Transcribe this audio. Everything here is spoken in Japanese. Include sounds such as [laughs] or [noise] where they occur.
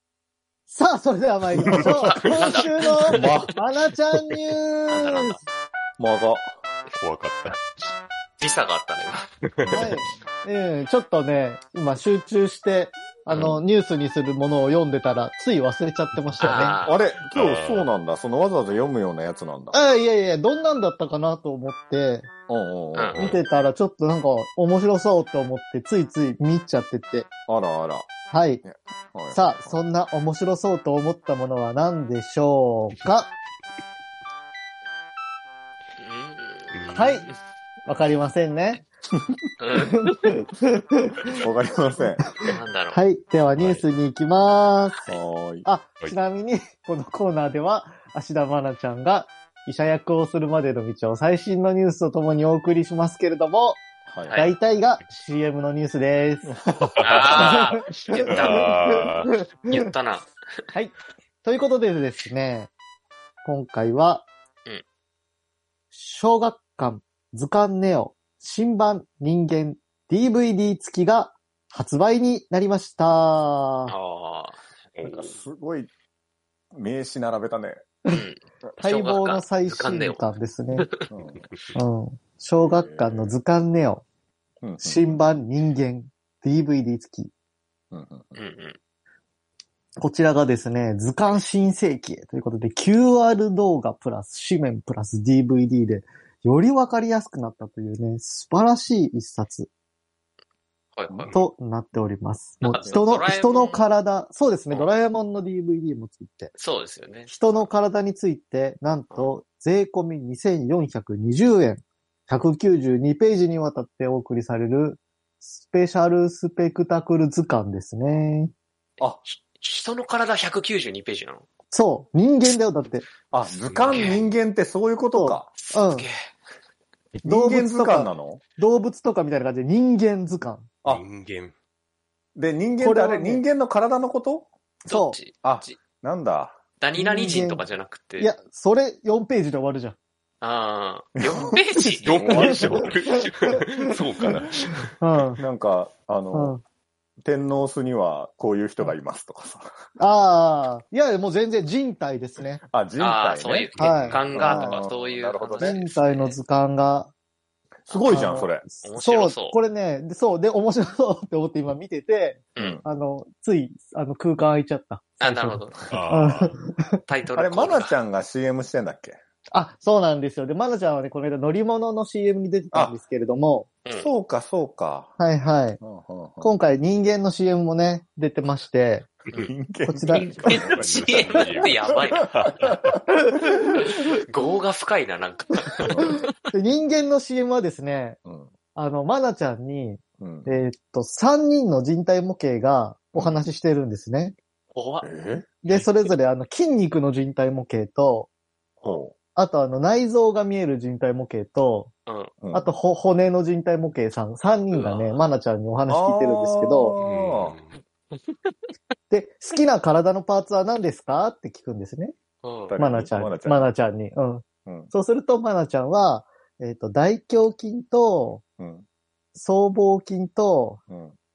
ます。さあ、それでは参りましょう。今週の、ま、まなちゃんニュなんだなんーだス。まが。怖かった。時差があったね、はい。うん、ちょっとね、今集中して、あの、ニュースにするものを読んでたら、つい忘れちゃってましたね。あーあれ今日そうなんだ。そのわざわざ読むようなやつなんだ。あいやいや、どんなんだったかなと思って、うんうんうん。あうん見てたらちょっとなんか面白そうと思って、ついつい見入っちゃってて。らあら。はい。はいさあ、そんな面白そうと思ったものは何でしょうかうんはいわかりませんね。うんわかりません。はなんだろう。はい。ではニュースに行きます。ーい。あは、いちなみに、 [laughs] このコーナーでは、芦田愛菜ちゃんが医者役をするまでの道を最新のニュースとともにお送りしますけれども、はい。はい大体が CM のニュースです。ああ、 [laughs] 言った。あー言ったな。はい。ということでですね、今回は、うん小学館図鑑ネオ新版人間 DVD 付きが発売になりました。はああ。なんかすごい、名刺並べたね。うん待望の最新刊ですね。うんうん。小学館の図鑑ネオうんうん新版人間 DVD 付き。うんうんうんうんこちらがですね、図鑑新世紀ということで QR 動画プラス紙面プラス DVD でよりわかりやすくなったというね、素晴らしい一冊はいはい。となっております。もうなんか人ドの、ラえもん人の体、そうですね、うんドラえもんの DVD もついて、そうですよね。人の体について、なんと税込み2420円、192ページにわたってお送りされるスペシャルスペクタクル図鑑ですね。ひ人の体192ページなのそう、人間だよ、だって。あ、図鑑人間ってそういうことか。うんすげ。え動人間物図とか鑑なの動物とかみたいな感じで人間図鑑。あ人間。で、人間こってれあはねれ、人間の体のことそどっちあ、なんだ。何々人とかじゃなくて。う。いや、それ4ページで終わるじゃん。ああ。4ページどこでしジょう [laughs] そうかな。うん。なんか、あの、うん。天皇巣にはこういう人がいますとかさ。ああ。いや、もう全然人体ですね。あ、人体、ね。ああ、そういう血はい管がとかあーそういうなるほ話どですねね。人体の図鑑が。すごいじゃあん、のそれ。面白そうこれね、でそう、で、面白そうって思って今見てて、うんあの、つい、あの、空間空いちゃった。あ、なるほど。あータイトルあれ、コーマルがナちゃんが CM してんだっけあ、そうなんですよ。で、まなちゃんはね、この間乗り物の CM に出てたんですけれども、うんそうか、そうか。はいはい。うんうんうん今回人間の CM もね、出てまして、人 [laughs] 間こちら CM ってやばい [laughs] な。業が深いな、なんか。で人間の CM はですね、うんあの、まなちゃんに、うんえーっと、3人の人体模型がお話ししてるんですね。怖っえで、それぞれあの筋肉の人体模型と、ほあとあの内臓が見える人体模型と、うん。ううんあとほ骨の人体模型さん、3人がね、うまなちゃんにお話聞いてるんですけど、で、好きな体のパーツは何ですかって聞くんですね。うん誰にまなちゃんまなにち。ゃんまなちゃんに。うん。うんそうすると、まなちゃんは、えーっと、大胸筋と、うん僧帽筋と、うん